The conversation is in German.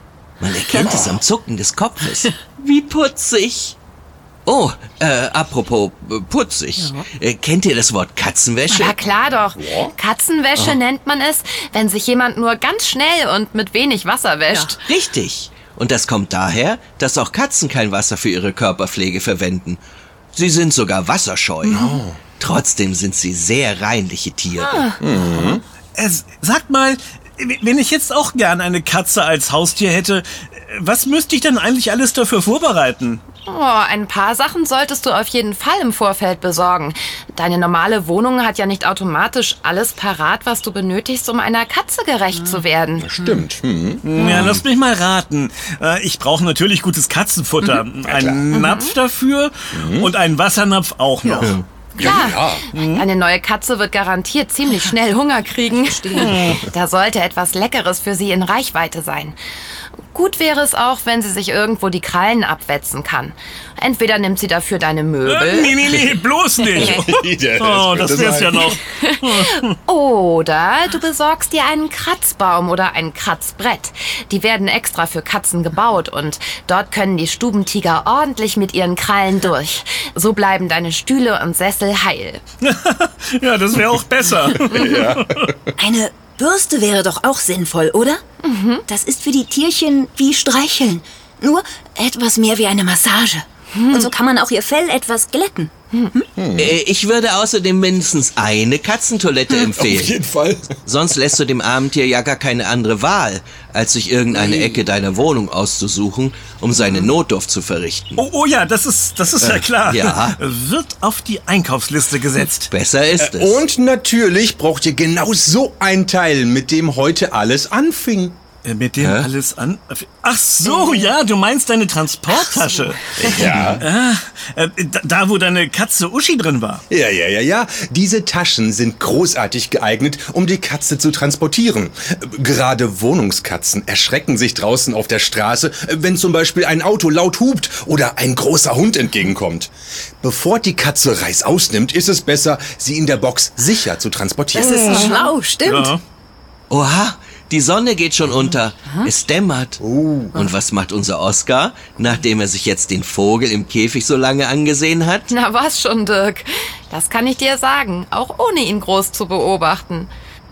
Man erkennt es am Zucken des Kopfes. Wie putzig. Oh, äh, apropos äh, putzig. Äh, kennt ihr das Wort Katzenwäsche? Na klar doch. Katzenwäsche nennt man es, wenn sich jemand nur ganz schnell und mit wenig Wasser wäscht. Richtig. Und das kommt daher, dass auch Katzen kein Wasser für ihre Körperpflege verwenden. Sie sind sogar wasserscheu. Trotzdem sind sie sehr reinliche Tiere. Äh, sagt mal, wenn ich jetzt auch gern eine Katze als Haustier hätte, was müsste ich denn eigentlich alles dafür vorbereiten? Oh, ein paar Sachen solltest du auf jeden Fall im Vorfeld besorgen. Deine normale Wohnung hat ja nicht automatisch alles parat, was du benötigst, um einer Katze gerecht zu werden. Stimmt. Hm. Ja, lass mich mal raten. Äh, Ich brauche natürlich gutes Katzenfutter. Einen Napf dafür und einen Wassernapf auch noch. Klar, eine neue Katze wird garantiert ziemlich schnell Hunger kriegen. Da sollte etwas Leckeres für sie in Reichweite sein. Gut wäre es auch, wenn sie sich irgendwo die Krallen abwetzen kann. Entweder nimmt sie dafür deine Äh, Möbel Nee, nee, nee, bloß nicht. Oh, das wär's ja noch. oder du besorgst dir einen Kratzbaum oder ein Kratzbrett. Die werden extra für Katzen gebaut und dort können die Stubentiger ordentlich mit ihren Krallen durch. So bleiben deine Stühle und Sessel heil. Ja, das wäre auch besser. Eine Bürste wäre doch auch sinnvoll, oder? Das ist für die Tierchen wie Streicheln. Nur etwas mehr wie eine Massage. Und so kann man auch ihr Fell etwas glätten. Äh, Ich würde außerdem mindestens eine Katzentoilette empfehlen. Auf jeden Fall. Sonst lässt du dem armen Tier ja gar keine andere Wahl, als sich irgendeine Ecke deiner Wohnung auszusuchen, um seine Notdurft zu verrichten. Oh, oh ja, das ist, das ist ja klar. ja. Wird auf die Einkaufsliste gesetzt. Besser ist es. Und natürlich braucht ihr genau so ein Teil, mit dem heute alles anfing. Äh, Mit dem alles an. Ach so, ja, du meinst deine Transporttasche. Ja. Ah, äh, da, da, wo deine Katze Uschi drin war. Ja, ja, ja, ja. Diese Taschen sind großartig geeignet, um die Katze zu transportieren. Gerade Wohnungskatzen erschrecken sich draußen auf der Straße, wenn zum Beispiel ein Auto laut hupt oder ein großer Hund entgegenkommt. Bevor die Katze Reis ausnimmt, ist es besser, sie in der Box sicher zu transportieren. Das ist schlau, stimmt. Ja. Oha, die Sonne geht schon unter. Es dämmert. Und was macht unser Oscar, nachdem er sich jetzt den Vogel im Käfig so lange angesehen hat? Na was schon, Dirk. Das kann ich dir sagen, auch ohne ihn groß zu beobachten.